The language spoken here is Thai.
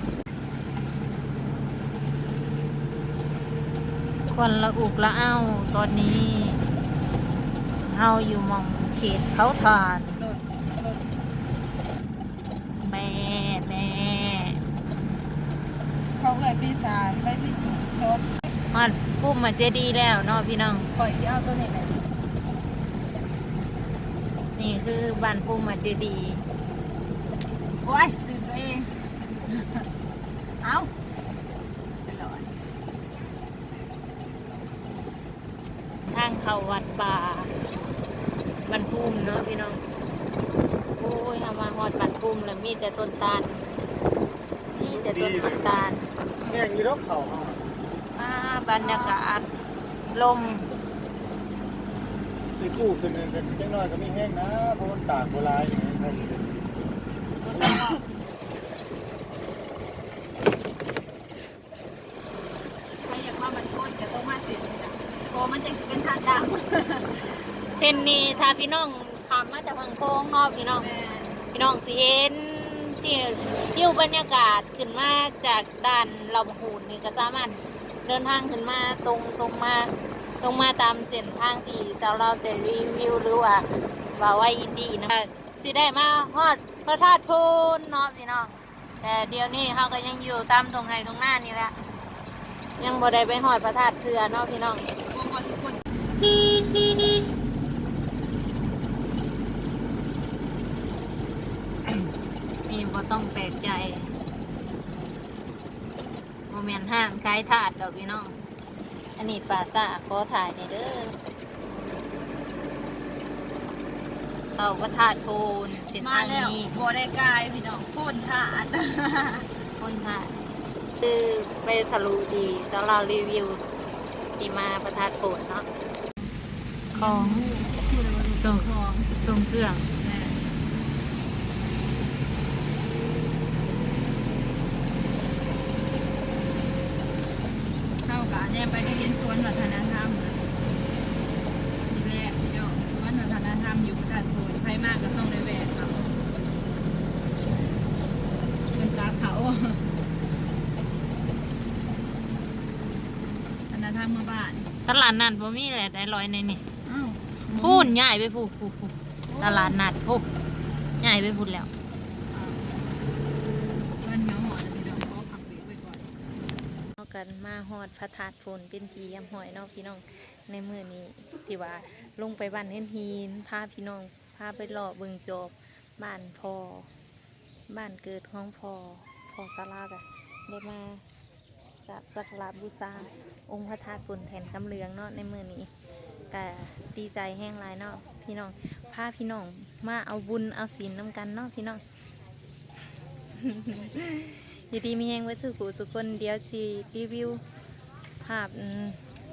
คนละอุกละอ้าวตอนนี้เฮาอยู่มองเขตเขาทานแม่แม่เขาเกิดปีศาจไม่พิสูจน์ชมมันปุ่มมาเจดีแล้วเนาะพี่น้องปล่อยที่เอาตัวนี้เลย นี่คือบ้านพุ่มมาเจดีย์โอ้ยตื่นตัวเอง เอาตลอดทางเข้าวัดป่าบ้านพุ่มเนาะพี่น้องโอ้ยเอามาฮอดบ้านพุ่มแล้วมีแต่ต้นตาลมีแต่ต้นผักตาลแห้งอยู่รอบเขาเอา อ่าบรรยากาศลม ไปกู้ขึ้นกันจังน้อยก็มีแห้งนะเพราะมันตากโบราณอย่างนี้ครับใครอยากมามันโคตรจะต้องมาเสียนี่นะโอ้มันจังสิเป็นทางดำเส้นนี้ถ้าพี่น้องขามมาจากพังโค้งเนาะพี่น้องแม่พี่น้องสิเห็นที่ทิวบรรยากาศขึ้นมาจากด้านลำหูนนี่ก็สามารถเดินทางขึ้นมาตรงตรงมา ตรงมาตามเส้นทางที่ชาวเราได้รีวิวหรือว่าว่าไว้อินดีนะสิได้มาฮอดพระธาตุพูนเนาะพี่น้องแต่เดี๋ยวนี้เขาก็ยังอยู่ตามตรงไห้ตรงหน้านี่แหละยังบ่ได้ไปฮอดพระธาตุเทือเนาะพี่น้องนี่บ่ต้องแปลกใจโมเมนห้างขายถาดดอกพี่น้อง อันนี้ปลาซ่าขอถ่ายในอยเด้อเอาวัฒาโทนเส้นมาทางแล้วนี้บัวได้กายพี่น้องพ่นทานคนถ่ายคือไปทะลุดีสำหรับรีวิวที่มาประทาโขนเนาะของส่งของส่งเครื่อง แม่เข้ากันเนี่ยไปก็เรียนสวนวัฒนธรรมนะทีแรกเจ้าสวนวัฒนธรรมอยู่ประทัดโผนใครมากก็ต้องได้แวะเขาเป็นตาเขาวัฒนธรรมเมื่อบ้านตลาดนัดบ่มีแหละได้ร้อยในนี่อ้าวพูนใหญ่ไปพูพูพูตลาดนัดพูใหญ่ไปพูดแล้ว เงินเหนียวหอนะพี่น้องเขาขับเบรกไว้ก่อน เอา กันมาฮอดพระธาตุโพนเป็นทียมหอยเนาะพี่น้องในมือนี้ที่ว่าลงไปบ้านเฮนฮีนพาพี่น้องพาไปเลาะเบิงจบบ้านพอบ้านเกิดของพอพอสารากันได้มากราบสักการะบูชาองค์พระธาตุปุ่นแทนกำเลืองเนาะในมือนี้ก็ดีใจแห้งลายเนาะพี่น้องพาพี่น้องมาเอาบุญเอาศีลนำกันเนาะพี่น้อง อยู่ดีมีแหงไว้สุขุสุคนเดียวชีรีวิว ภาพอืม